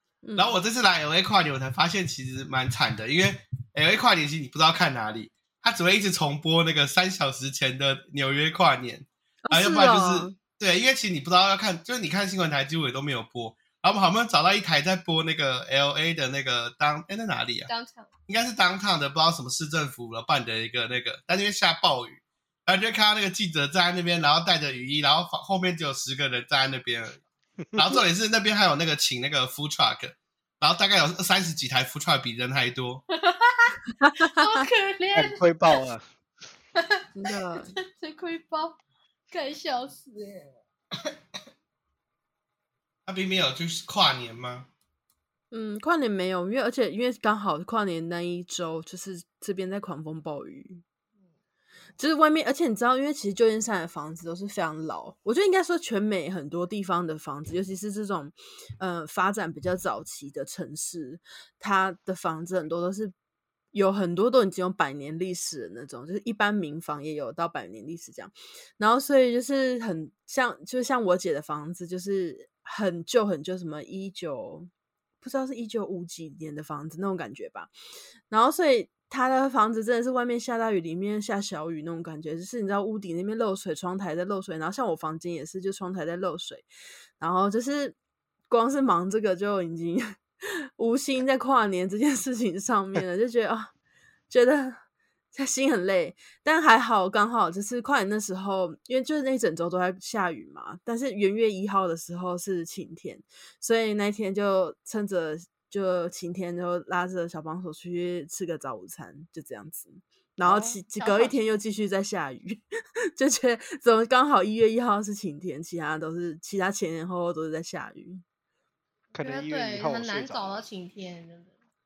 嗯然后我这次来 LA 跨年，我才发现其实蛮惨的，因为 LA 跨年其实你不知道看哪里，它只会一直重播那个三小时前的纽约跨年，哦然后要是不然就哦是、对，因为其实你不知道要看，就是你看新闻台几乎也都没有播。然后我们好不容易找到一台在播那个 L A 的那个当哎在哪里啊？当场应该是当趟的，不知道什么市政府了办的一个那个，但是因为下暴雨，然后就看到那个记者站在那边，然后带着雨衣，然后后面只有十个人站在那边而已。然后重点是那边还有那个请那个 food truck，然后大概有三十几台 food truck 比人还多。好可怜 很，推爆啊了。真的这亏包，快笑死了。那冰冰有就是跨年吗？嗯，跨年没有，因为而且因为刚好跨年那一周，就是这边在狂风暴雨，就是外面，而且你知道，因为其实旧金山的房子都是非常老，我觉得应该说全美很多地方的房子，尤其是这种呃发展比较早期的城市，它的房子很多都是有很多都已经有百年历史的那种，就是一般民房也有到百年历史这样。然后所以就是很像，就像我姐的房子，就是很旧很旧，什么一九不知道是一九五几年的房子那种感觉吧。然后所以她的房子真的是外面下大雨，里面下小雨那种感觉，就是你知道屋顶那边漏水，窗台在漏水，然后像我房间也是，就窗台在漏水，然后就是光是忙这个就已经 无心在跨年这件事情上面了，就觉得啊、觉得。心很累，但还好，刚好就是跨年那时候，因为就是那一整周都在下雨嘛。但是元月一号的时候是晴天，所以那一天就趁着就晴天，就拉着小帮手出去吃个早午餐，就这样子。然后哦其其小隔一帮天又继续在下雨， 就觉得怎么刚好一月一号是晴天，其他都是其他前前后后都是在下雨。可觉得能一月对以后我很睡难着找到了晴天，真的。